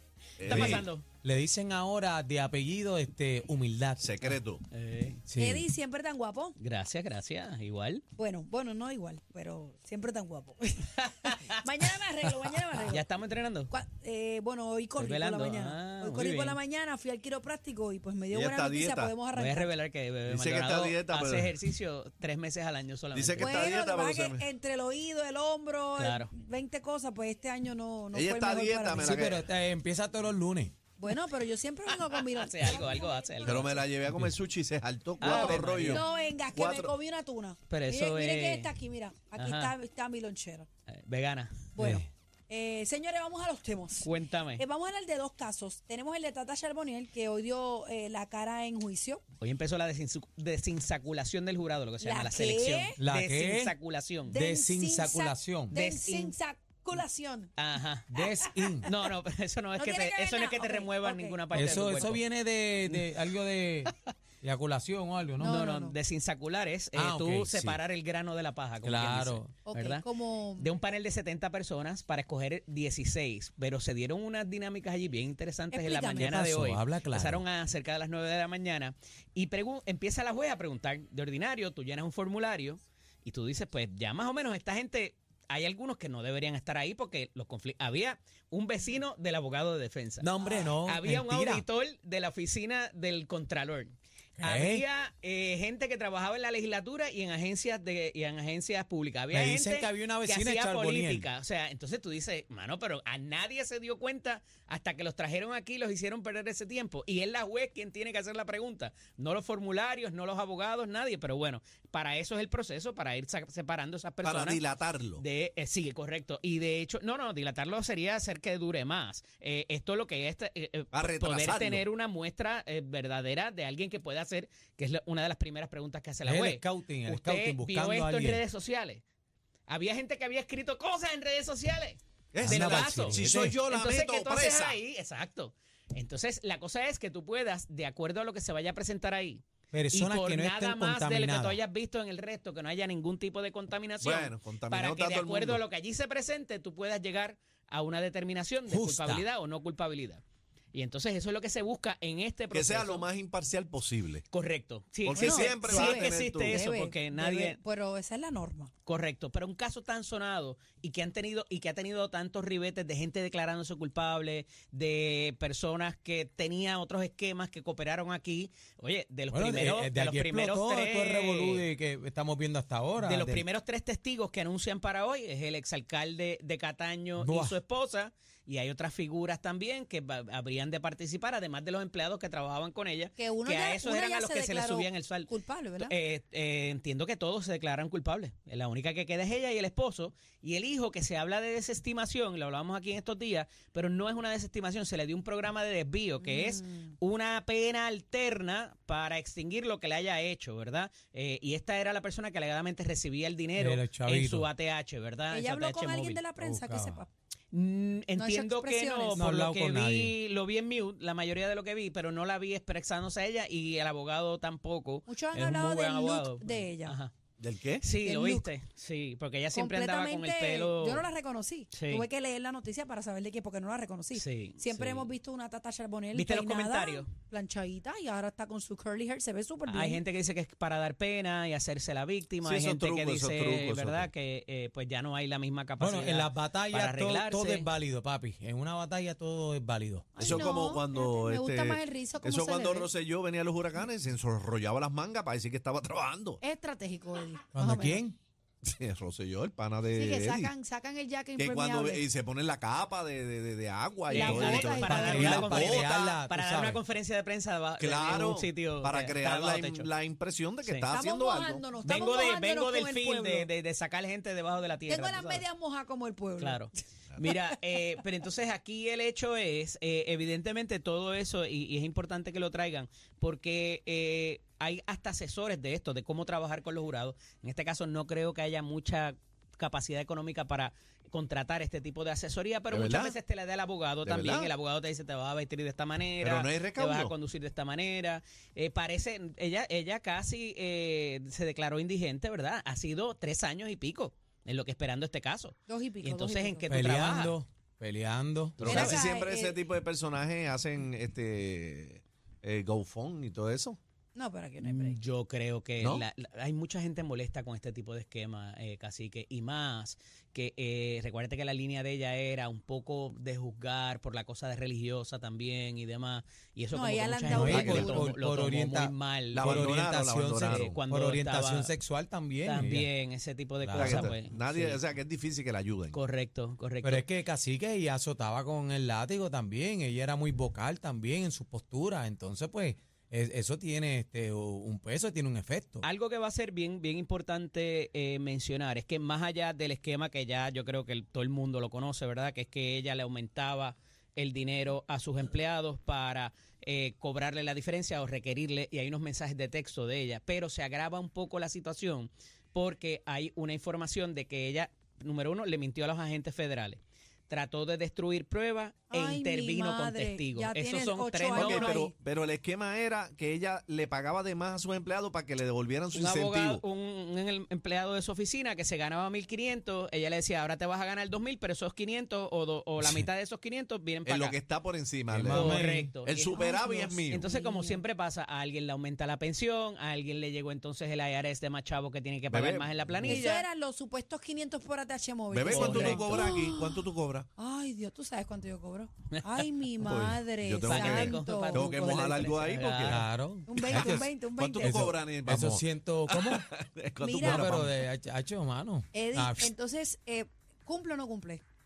¿Qué está Eh, pasando? Le dicen ahora de apellido este humildad. Secreto. Eh, Sí. Eddie, siempre tan guapo. gracias, gracias. Igual. Bueno, bueno, no igual, pero siempre tan guapo. mañana me arreglo, mañana me ¿Ya arreglo. estamos entrenando? Cua- eh, bueno, hoy corrí por la velando. mañana. Ah, muy hoy corrí por bien. la mañana, fui al quiropráctico y pues me dio Ella buena está a noticia, dieta. podemos Voy a arrancar. revelar que Bebé Dice que está a Maldonado dieta, hace pero- ejercicio tres meses al año solamente. Dice que Bueno, está a dieta, lo que pero pasa se es me- que entre el oído, el hombro, el Claro. 20 cosas, pues este año no, no Ella fue el está a mejor dieta, para mí. me Sí, la- pero eh, empieza todos los lunes. Bueno, pero yo siempre vengo con mi... Hace algo, algo hace, algo. Pero me la llevé a comer sushi y se saltó Ah, cuatro Ave María. rollos. No vengas, que me Cuatro. comí una tuna. Pero Mire- eso mire que es- está aquí, mira. Aquí Ajá. está, está mi lonchera. Eh, Vegana. Bueno, Sí. eh, señores, vamos a los temas. Cuéntame. Eh, vamos a hablar de dos casos. Tenemos el de Tata Charboniel, que hoy dio eh, la cara en juicio. Hoy empezó la desinsu- desinsaculación del jurado, lo que se ¿La llama la qué? selección. ¿La qué? desinsaculación. De- Desinsaculación. Desinsaculación. Ajá. Desin. No, no, pero eso no es No que tiene te, que ver eso no es que nada. te Ok, remuevan ok. ninguna parte de tu Eso, cuerpo. eso viene de, de algo de eyaculación o algo, ¿no? No, no, no, no. desinsacular es eh, Ah, ok, tú sí. separar el grano de la paja. como Claro. quien dice, Ok, ¿verdad? como... De un panel de 70 personas para escoger 16, pero se dieron unas dinámicas allí bien interesantes en la Explícame. mañana ¿Qué de pasó? hoy. Habla claro. Empezaron a cerca de las 9 de la mañana y pregu- empieza la jueza a preguntar, de ordinario, tú llenas un formulario y tú dices, pues ya más o menos esta gente, hay algunos que no deberían estar ahí porque los conflictos... Había un vecino del abogado de defensa. No, hombre, no. Ah, Había un mentira. auditor de la oficina del Contralor. ¿Qué? Había eh, gente que trabajaba en la legislatura y en agencias de y en agencias públicas. Había Me gente dicen que había una vecina de hacía Charboniel. política. O sea, entonces tú dices, mano, pero a nadie se dio cuenta hasta que los trajeron aquí y los hicieron perder ese tiempo. Y es la juez quien tiene que hacer la pregunta. No los formularios, no los abogados, nadie. Pero bueno, para eso es el proceso, para ir sa- separando esas personas. Para dilatarlo. De, eh, sí, correcto. Y de hecho, no, no, dilatarlo sería hacer que dure más. Eh, esto es lo que es eh, eh, A poder retrasarlo. tener una muestra eh, verdadera de alguien que pueda hacer, que es la- una de las primeras preguntas que hace la El web. scouting, el ¿Usted scouting, vio buscando esto a en alguien. redes sociales? Había gente que había escrito cosas en redes sociales. Es Del Anda, lazo. Bachirete. Si soy yo, la Entonces, meto ¿qué tú haces presa. ahí? Exacto. Entonces, la cosa es que tú puedas, de acuerdo a lo que se vaya a presentar ahí, y Personas por que no nada más estén de lo que tú contaminadas. hayas visto en el resto, que no haya ningún tipo de contaminación, Bueno, para contaminado que está de todo el acuerdo a mundo. lo que allí se presente, tú puedas llegar a una determinación de Justa. culpabilidad o no culpabilidad. Y entonces eso es lo que se busca en este Que proceso. sea lo más imparcial posible. correcto. Sí, Porque bueno, siempre sí vas a es que tener existe tú. eso, Debe, porque debe, nadie pero esa es la norma. Correcto, pero un caso tan sonado y que han tenido y que ha tenido tantos ribetes de gente declarándose culpable, de personas que tenían otros esquemas que cooperaron aquí. Oye, de los Bueno, de- primeros, de, de los aquí primeros explotó tres, todo el revolú de que estamos viendo hasta ahora. de los del- primeros tres testigos que anuncian para hoy es el exalcalde de Cataño Buah. y su esposa, y hay otras figuras también que va- habrían de participar, además de los empleados que trabajaban con ella, Que uno que ya, a esos uno eran ya a los se que se les declaró subían el sueldo. culpable, ¿verdad? Eh, eh, entiendo que todos se declaran culpables. Eh, La única que queda es ella y el esposo. Y el hijo, que se habla de desestimación, lo hablábamos aquí en estos días, pero no es una desestimación, se le dio un programa de desvío, que es Mm. una pena alterna para extinguir lo que le haya hecho, ¿verdad? Eh, y esta era la persona que alegadamente recibía el dinero Era el en chavito. su ATH, ¿verdad? En su Ella habló ATH con alguien móvil. Oh, de la prensa, que buscaba. sepa. Mm, Entiendo que expresiones. No no, ha por lo hablado que vi, con nadie. lo vi en mute, la mayoría de lo que vi, pero no la vi expresándose a ella y el abogado tampoco. Muchos han Es un muy hablado buen del look abogado, de pero- ella. Ajá. ¿Del qué? Sí, del lo look. viste. Sí, porque ella siempre andaba con el pelo. Yo no la reconocí. Sí. Tuve que leer la noticia para saber de qué, porque no la reconocí. Sí, Siempre sí. hemos visto una Tata Charbonel ¿Viste los peinada, comentarios? planchadita y ahora está con su curly hair, se ve súper bien. Hay gente que dice que es para dar pena y hacerse la víctima. Sí, hay esos gente que trucos, esos dice, trucos, esos ¿verdad? trucos. Que eh, pues ya no hay la misma capacidad. Bueno, en las para batallas todo, todo arreglarse. es válido, papi. En una batalla todo es válido. Ay, Eso no, como cuando... fíjate, me gusta este, más el rizo, cómo Eso se cuando le ve. Rosselló venía a los huracanes, se enrollaba las mangas para decir que estaba trabajando. Es estratégico, Eddie. más o ¿Cuándo menos. quién? Sí, Rosselló, el pana de Sí, que Eddie. sacan, sacan el jacket Que cuando ve- impermeable. y se ponen la capa de, de- de- de agua y La todo bota esto. y para todo. dar Y una la conferencia, para botella, tú dar una sabes. conferencia de prensa de, en Claro, un sitio para que crear está la, bajo techo. la impresión de que Sí. está Estamos haciendo algo. mojándonos, estamos vengo de, mojándonos vengo del con el film de, pueblo. de- de sacar gente debajo de la tierra. Tengo tú las sabes. medias mojas como el pueblo. Claro. Mira, eh, pero entonces aquí el hecho es, eh, evidentemente todo eso, y, y es importante que lo traigan, porque eh, hay hasta asesores de esto, de cómo trabajar con los jurados. En este caso no creo que haya mucha capacidad económica para contratar este tipo de asesoría, pero ¿De muchas verdad? veces te la da el abogado ¿De también. verdad? El abogado te dice, te vas a vestir de esta manera, Pero no hay te vas a recaudo. conducir de esta manera. Eh, parece, ella, ella casi eh, se declaró indigente, ¿verdad? Ha sido tres años y pico en lo que esperando este caso. Dos y pico. Y entonces, dos y ¿en pico. tú Peleando, peleando. Pero Mira casi acá, siempre eh, ese tipo de personajes hacen este eh, GoFund y todo eso. No, pero aquí no hay break. Mm, Yo creo que ¿No? la- la- hay mucha gente molesta con este tipo de esquema, eh, cacique, y más que eh, recuérdate que la línea de ella era un poco de juzgar por la cosa de religiosa también y demás, y eso No, como que ella la mucha han dado gente por- lo tomó- por- lo por tomó orienta- muy mal. La por abandonaron, la orientación, sex- abandonaron. Cuando por orientación estaba- sexual también. también ese tipo de Claro. O sea, cosas. que pues, nadie, sí. O sea, que es difícil que la ayuden. correcto, correcto. Pero es que Cacique y azotaba con el látigo también. Ella era muy vocal también en su postura. Entonces, pues, es- eso tiene este u- un peso, tiene un efecto. Algo que va a ser bien, bien importante eh, mencionar es que más allá del esquema que ya yo creo que el- todo el mundo lo conoce, ¿verdad? Que es que ella le aumentaba el dinero a sus empleados para eh, cobrarle la diferencia o requerirle, y hay unos mensajes de texto de ella, pero se agrava un poco la situación porque hay una información de que ella, número uno, le mintió a los agentes federales. Trató de destruir pruebas e Ay, mi intervino con madre, testigos. ya Esos tienes son ocho tres años Ok, no, no pero, hay. pero el esquema era que ella le pagaba de más a sus empleados para que le devolvieran su un abogado, incentivo. un, un empleado de su oficina que se ganaba 1.500, ella le decía, ahora te vas a ganar 2.000, pero esos 500 o, do- o la mitad de esos 500 vienen para en lo acá. que está por encima. Sí, le- mamá. Correcto. el Y- superávit Ay, es Dios. mío. entonces, como Mío. siempre pasa, a alguien le aumenta la pensión, a alguien le llegó entonces el IRS de Machavo que tiene que pagar Bebé, más en la Eso planilla. eran los supuestos 500 por ATH móvil. Bebé, ¿cuánto Correcto. tú cobras aquí? ¿Cuánto tú cobras? Ay, Dios, tú sabes cuánto yo cobro. Ay, mi Pues, madre. yo tengo que- santo. Para Tengo que con la mojar algo ahí diferencia, porque... ¿verdad? Claro. Un 20, un 20, un ¿Cuánto 20. tú Eso- cobras, Nel? Eso Vamos. siento. ¿Cómo? ¿Cuánto Mira. No, cobras, pero Pam? de ha hecho mano. Eddie, Ah, pff, entonces, eh, ¿cumple o no cumple?